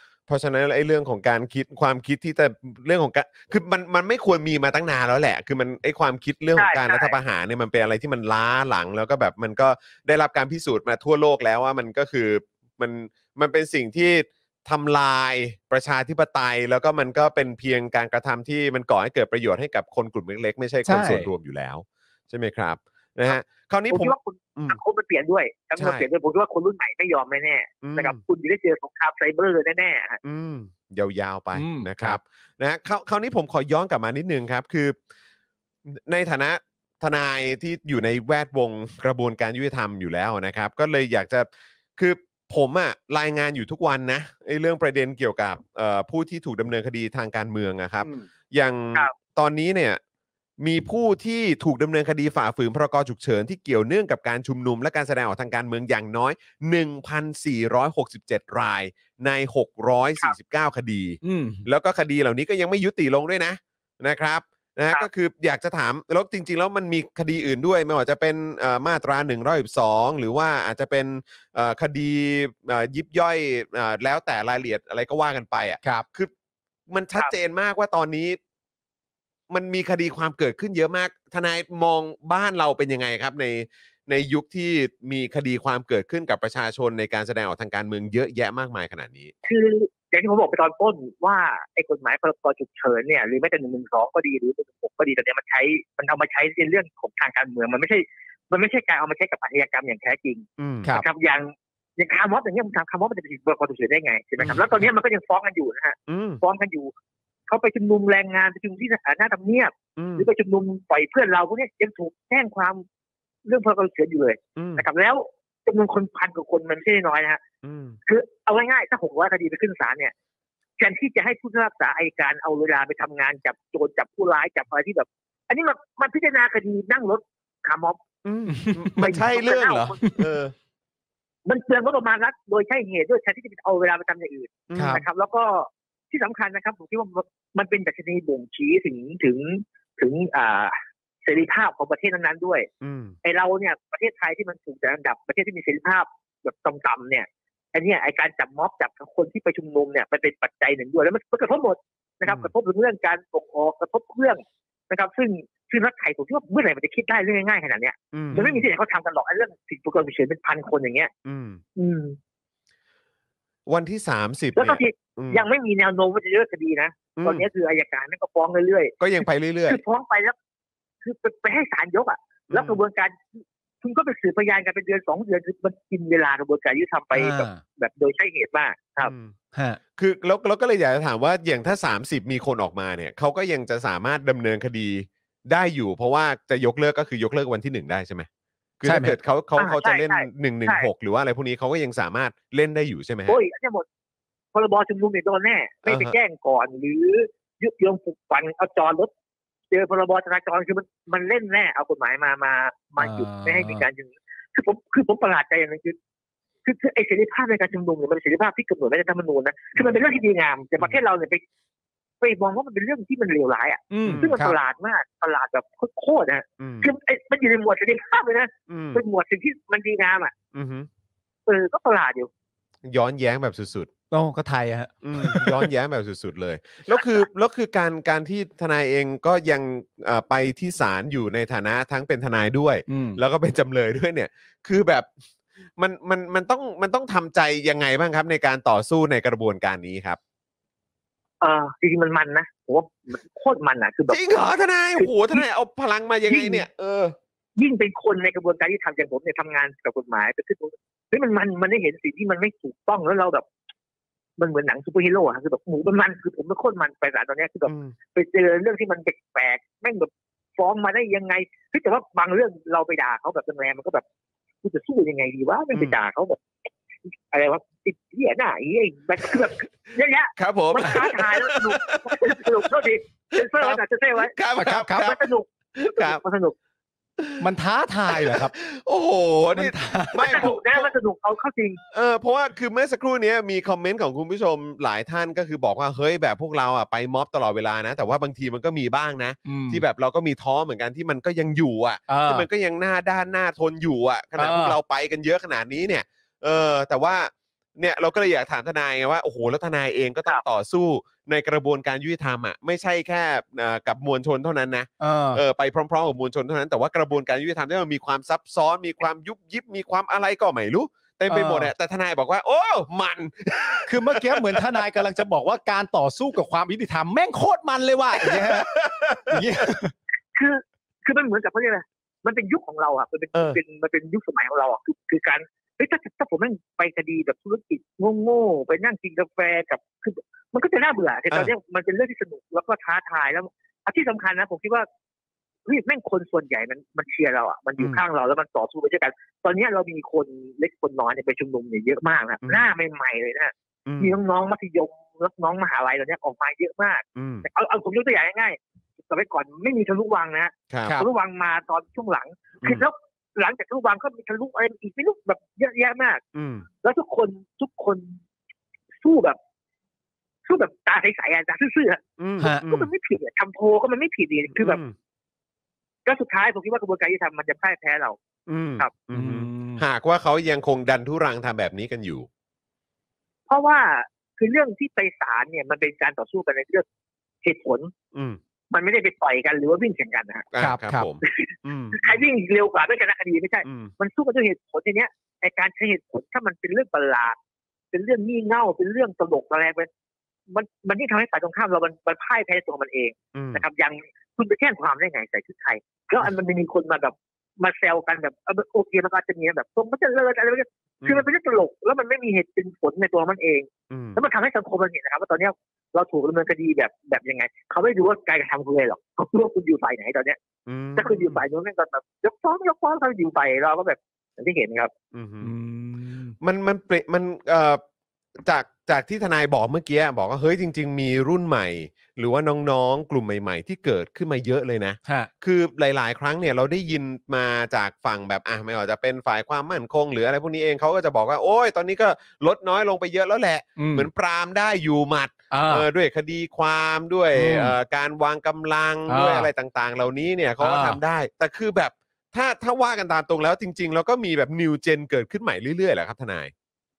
เพราะฉะนั้นไอ้เรื่องของการคิดความคิดที่แต่เรื่องของการคือมันมันไม่ควรมีมาตั้งนานแล้วแหละ คือมันไอ้ความคิดเรื่องของ ใช่ การ ใช่ รัฐประหารเนี่ยมันเป็นอะไรที่มันล้าหลังแล้วก็แบบมันก็ได้รับการพิสูจน์มาทั่วโลกแล้วว่ามันก็คือมันมันเป็นสิ่งที่ทำลายประชาธิปไตย แล้วก็มันก็เป็นเพียงการกระทำที่มันก่อให้เกิดประโยชน์ให้กับคนกลุ่มเล็กๆไม่ใช่คน ใช่ ส่วนรวมอยู่แล้ว ใช่ไหมครับนะฮะคราวนี้ ผผมม คิดว่าคุณ อืม สังคมมันเปลี่ยนด้วยสังคม ใช่ เปลี่ยนด้วยผมคิดว่าคนรุ่นใหม่ไม่ยอมแน่ อืม ๆนะครับคุณจะได้เจอสงครามไซเบอร์แน่ๆฮะ อืมยาวๆไป อืม นะค ครั รับบ นะฮะคราวคราวนี้ผมขอย้อนกลับมานิดนึงครับ คือ ในฐานะทนายที่อยู่ในแวดวงกระบวนการยุติธรรมอยู่แล้วนะครับ ก็เลยอยากจะคือผมอะรายงานอยู่ทุกวันนะไอ้เรื่องประเด็นเกี่ยวกับเอ่อผู้ที่ถูกดำเนินคดีทางการเมืองอะครับ อย่าง ครับ ตอนนี้เนี่ยมีผู้ที่ถูกดำเนินคดีฝ่าฝืนพรกฉุกเฉินที่เกี่ยวเนื่องกับการชุมนุมและการแสดงออกทางการเมืองอย่างน้อย 1,467 รายใน 649 คดี อืม แล้วก็คดีเหล่านี้ก็ยังไม่ยุติลงด้วยนะนะครับนะฮะ ครับ ก็คืออยากจะถามแล้วจริง ๆ แล้วมันมีคดีอื่นด้วย ไม่ว่าจะเป็นเอ่อมาตรา1นึหรือว่าอาจจะเป็นเอ่อคดีเอ่อยิบย่อยเอ่อแล้วแต่รายละเอียดอะไรก็ว่ากันไปอ่ะ ครับ คือมันชัดเจนมากว่าตอนนี้ มันมีคดีความเกิดขึ้นเยอะมาก ทนายมองบ้านเราเป็นยังไงครับ ในในยุคที่มีคดีความเกิดขึ้นกับประชาชนในการแสดงออกทางการเมืองเยอะแยะมากมายขนาดนี้ คืออย่างที่ผมบอกไปตอนต้นว่าไอ้กฎหมายพรกฉุกเฉินเนี่ยหรือแม้แต่หนึ่งหนึ่งสองก็ดีหรือหนึ่งหกก็ดีแต่เนี่ยมันใช้มันเอามาใช้ในเรื่องของทางการเมืองมันไม่ใช่ มันไม่ใช่การเอามาใช้กับอาชญากรรมอย่างแท้จริง อืม ครับ นะครับอย่างอย่างคาร์มอสอย่างเงี้ยผมถามคาร์มอสมันจะไปถึงพรกฉุกเฉินได้ไงใช่ไหมครับแล้วตอนเนี้ยมันก็ยังฟ้องกันอยู่นะฮะ อืม ฟ้องกันอยู่เขาไปชุมนุมแรงงานไปชุมนุมที่สถานหน้าทำเนียบ อืม หรือไปชุมนุมปล่อยเพื่อนเราพวกเนี้ยยังถูกแจ้งความเรื่องพรกฉุกเฉินอยู่เลย อืม นะครับแล้วจำนวนคนพันกว่าคนมันไม่ใช่น้อยนะฮะ อืม คือเอาง่ายๆถ้าผมว่าคดีไปขึ้นศาลเนี่ยแทนที่จะให้ผู้พิพากษาอัยการเอาเวลาไปทำงานจับโจรจับผู้ร้ายจับอะไรที่แบบ อันนี้มันมันพิจารณาคดีนั่งรถคาร์ม็อบ อืม มันใช่เรื่องเหรอเออ มันเปลืองงบประมาณรัฐโดยใช่เหตุด้วยแทนที่จะเอาเวลาไปทำอย่างอื่น ครับ นะครับ แล้วก็ที่สำคัญนะครับผมคิดว่ามันเป็นดัชนีบ่งชี้ถึงถึงถึงอ่าเสรีภาพของประเทศนั้นๆด้วย อืม ไอเราเนี่ยประเทศไทยที่มันถูกจัดอันดับประเทศที่มีเสรีภาพแบบต่ำๆเนี่ยไอเนี่ยไอการจับม็อบจับคนที่ไปชุมนุมเนี่ยมันเป็นปัจจัยหนึ่งด้วยแล้วมันมันกระทบหมดนะครับกระทบเรื่องการปกครองกระทบเรื่องนะครับ ซึ่งซึ่งรัฐไทยผมคิดว่าเมื่อไหร่มันจะคิดได้เรื่องง่ายๆขนาดเนี้ย อืม มันไม่มีที่ไหนเขาทำกันหรอกไอเรื่องผิดปกติฉุกเฉินเป็นพันคนอย่างเงี้ย อืม อืม วันที่สามสิบ แล้วก็ เนี่ย ที อืม ยังไม่มีแนวโน้มว่าจะเลิกคดีนะ อืม ตอนนี้คืออายการนั่นก็ฟ้องเรื่อย ก็ยังไปเรื่ ๆ อย คือฟ้องไปแล้ว คือไปไปให้ศาลยกอ่ะ ๆ แล้วกระบวนการคุณก็ไปสืบพยานกันเป็นเดือนสองเดือนคือมันกินเวลากระบวนการยุติธรรมไปแบบ อ่า แบบโดยใช่เหตุมากครับ อืม ฮะ คือแล้วเราก็เลยอยากจะถามว่าอย่างถ้า 30 มีคนออกมาเนี่ยเขาก็ยังจะสามารถดำเนินคดีได้อยู่ เพราะว่าจะยกเลิกก็คือยกเลิกวันที่หนึ่งได้ใช่ไหมคือ ใช่ ถ้า ไหม เกิดเขาเขา อ่า เขาจะเล่น ใช่ หนึ่งหนึ่ ใช่ งหกหรือว่าอะไรพวกนี้เขาก็ยังสามารถเล่นได้อยู่ใช่ไหมฮะ โอ้ยอันนี้หมดพรบชุมนุมเนี่ยโดนแน่ ไม่ไป อ่าฮะ แจ้งก่อน หรือยุยงปลุกปั่นเอาจอรถเจอพรบจราจรคือมันมันเล่นแน่ เอากฎหมายมามามาหยุด อ่า ไม่ให้มีการชุมนุมคือผมคือผมประหลาดใจอย่างหนึงคือคือคือไอ้เสรีภาพในการชุมนุมเนี่ยมันเป็นเสรีภาพที่กำหนดไว้ในรัฐธรรมนูญนะคือมันเป็นเรื่องที่ดีงามแต่ประเทศเราเนี่ยไปไปมองว่ามันเป็นเรื่องที่มันเลวร้ายอ่ะ อืม ซึ่งมันปครับ ระหลาดมากประหลาดแบบโคตรๆนะ อืม คือไอ้มันอยู่ในหมวดเสรีภาพเลยนะ อืม เป็นหมวดสิ่งที่มันดีงามอ่ะ อือหือ เออก็ประหลาดอยู่ ย้อนแย้งแบบสุด โอ้ก็ไทยอะฮะ ๆอืม ย้อนแย้งแบบสุดๆเลย แล้วคือแล้วคือการการที่ทนายเองก็ยังเอ่อไปที่ศาลอยู่ในฐานะทั้งเป็นทนายด้วย อืม แล้วก็เป็นจำเลยด้วยเนี่ย คือแบบมันมันมันต้องมันต้องทำใจยังไงบ้างครับ ในการต่อสู้ในกระบวนการนี้ครับ เออจริงๆมันมันนะผมว่ามันโคตรมันอ่ะคือแบบ จริงเหรอทนายโอ้โหทนายเอาพลังมายังไงเนี่ย เออ ยิ่งเป็นคนในกระบวนการที่ทำอย่างผมเนี่ยทำงานกับกฎหมายไปขึ้นเฮ้ยมันมันมันได้เห็นสิ่งที่มันไม่ถูกต้องแล้วเราแบบ มันเหมือนหนังซูเปอร์ฮีโร่อะคือแบบหมูมันมันคือผมเป็นโคตรมันไปสารตอนเนี้ยคือแบบไปเจอเรื่องที่มันแปลกๆแม่งแบบฟ้องมาได้ยังไงเฮ้ยแต่ว่าบางเรื่องเราไปด่าเขาแบบแรงๆมันก็แบบกูจะสู้ยังไงดีวะไม่งไป อืม ด่าเขาแบบ อะไรวะติดเหี้ยหน้าไอ้ไอ้แบบคือ แบบเยอะแยะ ครับผม มันท้าทายแล้วสนุกสนุกเท่าดีเซนเซอร์ไว้หน่อยเซนเซอร์ไว้ ครับครับครับ มันสนุก ครับ มันสนุก มันท้าทายเหรอครับ โอ้โห มัน นี่ ท้า ไม่ ส ผ นุ ม กนะมันสนุกเอาเข้าจริง เออเพราะว่าคือเมื่อสักครู่เนี้ยมีคอมเมนต์ของคุณผู้ชมหลายท่านก็คือบอกว่าเฮ้ยแบบพวกเราอ่ะไปม็อบตลอดเวลานะ แต่ว่าบางทีมันก็มีบ้างนะ อืม ที่แบบเราก็มีท้อเหมือนกันที่มันก็ยังอยู่อ่ะ เออ ที่มันก็ยังหน้าด้านหน้าทนอยู่อ่ะขนาด เออ พวกเราไปกันเยอะขนาดนี้เนี่ย เออ แต่ว่าเนี่ยเราก็เลยอยากถามทนายไงว่าโอ้โหแล้วทนายเองก็ต้อง ครับ ต่อสู้ในกระบวนการยุติธรรมอ่ะไม่ใช่แค่เอ่อกับมวลชนเท่านั้นนะ เออ เออไปพร้อมๆกับมวลชนเท่านั้นแต่ว่ากระบวนการยุติธรรมที่มันมีความซับซ้อนมีความยุบยิบมีความอะไรก็ไม่รู้เต็มไปหมดอ่ะแต่ทนายบอกว่า โอ้มัน คือเมื่อกี้เหมือนทนายกำลังจะบอกว่าการต่อสู้กับความยุติธรรมแม่งโคตรมันเลยว่ะอย่างเงี้ยฮะอย่างเงี้ย คือคือมันเหมือนกับเขาเรียกอะไรมันเป็นยุคของเราอ่ะมันเป็น เออ เป็นมันเป็นยุคสมัยของเราอ่ะคือคือการเฮ้ยถ้าถ้าผมนั่งไปคดีแบบธุรกิจโง่ๆไปนั่งกินกาแฟกับคือมันก็จะน่าเบื่อแต่ตอนเนี้ยมันเป็นเรื่องที่สนุกแล้วก็ท้าทายแล้วอันที่สำคัญนะผมคิดว่าเฮ้ยแม่งคนส่วนใหญ่มันมันเชียร์เราอ่ะมันอยู่ อืม ข้างเราแล้วมันต่อสู้ไปด้วยกัน ตอนเนี้ยเรามีคนเล็กคนน้อยเนี่ยไปชุมนุมเนี่ยเยอะมากนะ อืม หน้าใหม่ๆเลยนะ อืม มีน้องๆมัธยมน้องๆมหาลัยตอนเนี้ยออกมาเยอะมาก อืม เอาเอาผมยกตัวอย่างง่ายๆสมัยก่อนไม่มีทะลุวังนะ ครับ ครับ ทะลุวังมาตอนช่วงหลัง อืม คือแล้วหลังจากทะลุวังก็มีทะลุอะไรอีกไม่รู้แบบเยอะแยะมาก อืม แล้วทุกคนทุกคนสู้แบบ สู้แบบตาใสๆอะตาซื่อๆอะ อืม ฮะ อื ก็มันไม่ผิดอะทำโพลก็มันไม่ผิดดีคือแบบ ม ก็สุดท้ายผมคิดว่ากระบวนการยุติธรรมมันจะพ่ายแพ้เรา อืม ครับ อืมหากว่าเขายังคงดันทุรังทำแบบนี้กันอยู่ เพราะว่าคือเรื่องที่ไปศาลเนี่ย มันเป็นการต่อสู้กันในเรื่องเหตุผล อืม มันไม่ได้ไปต่อยกันหรือว่าวิ่งแข่งกันนะฮะ อ่า ครับครับ ผมอืม ใครวิ่งเร็วกว่าไม่ชนะคดีไม่ใช่ อืม มันสู้กันด้วยเหตุผลทีเนี้ยไอการใช้เหตุผลถ้ามันเป็นเรื่องประหลาด เป็นเรื่องงี่เง่าเป็นเรื่องตลกอะไรไปมันมันยิ่งทำให้ฝ่ายตรงข้ามเรามันมันพ่ายแพ้ตัวมันเอง อืม นะครับยังคุณไปแจ้งความได้ไงใส่ชุดไทยแล้วอันมันมีคนมาแบบมาแซวกันแบบเออโอเคมันก็อาจจะมีแบบตรงมันจะเลิศอะไรแบบนี้คือมันเป็นเรื่องตลก แล้วมันไม่มีเหตุเป็นผลในตัวมันเอง อืม แล้วมันทำให้สังคมมันเห็นนะครับว่าตอนเนี้ยเราถูกดำเนินคดีแบบแบบยังไง เขาไม่ดูว่าการกระทำคุณเลยหรอกเขาดูว่าคุณอยู่ฝ่ายไหนตอนเนี้ย อืม ถ้าคุณอยู่ฝ่ายนู้นแม่งก็แบบยกฟ้องยกฟ้องเขาอยู่ฝ่ายเราก็แบบอย่างที่เห็นครับ อืม อืม มันมันเปรมันเอ่อจากจากที่ทนายบอกเมื่อกี้บอกว่าเฮ้ยจริง ๆ มีรุ่นใหม่ หรือว่าน้องๆ กลุ่มใหม่ ๆ ที่เกิดขึ้นมาเยอะเลยนะ ฮะ คือหลาย ๆ ครั้งเนี่ยเราได้ยินมาจากฝั่งแบบอ่ะไม่ว่าจะเป็นฝ่ายความมั่นคง หรืออะไรพวกนี้เองเขาก็จะบอกว่าโอ้ยตอนนี้ก็ลดน้อยลงไปเยอะแล้วแหละ เหมือนปรามได้อยู่หมัด อ่า เออด้วยคดีความด้วย อืม เอ่อการวางกำลัง อ่า ด้วยอะไรต่างๆ เหล่านี้เนี่ยเขาก็ อ่า ทำได้ แต่คือแบบถ้าถ้าว่ากันตามตรงแล้วจริง ๆ แล้วก็มีแบบนิวเจนเกิดขึ้นใหม่เรื่อยๆแหละครับทนาย